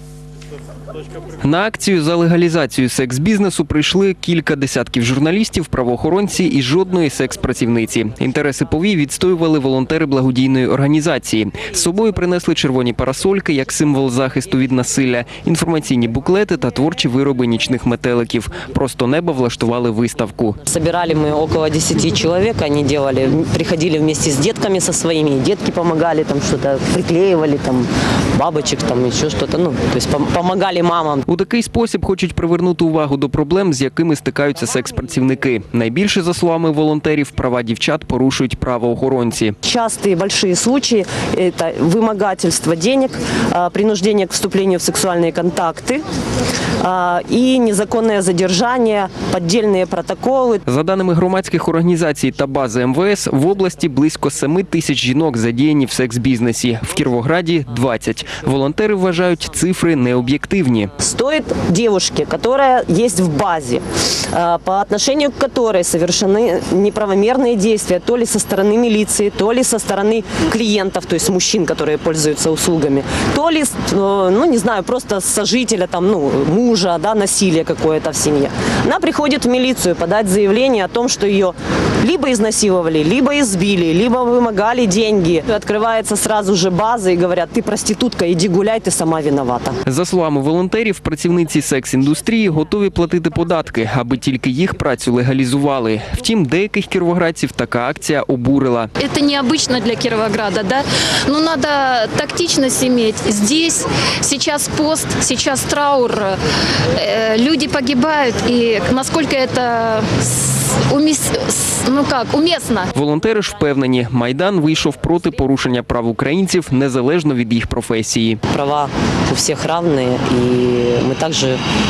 На акцію за легалізацію секс-бізнесу прийшли кілька десятків журналістів, правоохоронці і жодної секс-працівниці. Інтереси повій відстоювали волонтери благодійної організації. З собою принесли червоні парасольки як символ захисту від насилля, інформаційні буклети та творчі вироби нічних метеликів. Просто неба влаштували виставку. Собирали мы около 10 человек, они делали, приходили вместе с детками со своими, и детки помогали, там что-то приклеивали, там бабочек, там еще что-то, ну, то допомагали мамам. У такий спосіб хочуть привернути увагу до проблем, з якими стикаються секс-працівники. Найбільше за словами волонтерів права дівчат порушують правоохоронці. Часті великі случаї це вимагательство денег, принуждення к вступлению в сексуальні контакти і незаконне задержання, піддільні протоколи. За даними громадських організацій та бази МВС, в області близько 7 тисяч жінок задіяні в секс-бізнесі. В Кіровограді – 20. Волонтери вважають цифри необ'єктивними. Необ'єктивні. Стоит девушке, которая есть в базе, а, по отношению к которой совершены неправомерные действия то ли со стороны милиции, то ли со стороны клиентов, то есть мужчин, которые пользуются услугами, то ли, э, ну не знаю, просто сожителя, там, ну, мужа, да, насилие какое-то в семье. Она приходит в милицию подать заявление о том, что ее либо изнасиловали, либо избили, либо вымогали деньги. Открывается сразу же база и говорят, ты проститутка, иди гуляй, ты сама виновата. За словами словами волонтерів, працівниці секс-індустрії готові платити податки, аби тільки їх працю легалізували. Втім, деяких кіровоградців така акція обурила. Це необычно для Кіровограда, да? ну треба тактичність мати. Здесь зараз пост, зараз траур. Э, люди погибають, і наскільки це с- умес- с- ну як, умісно. Волонтери ж впевнені, майдан вийшов проти порушення прав українців незалежно від їх професії. права у всіх равные, і ми также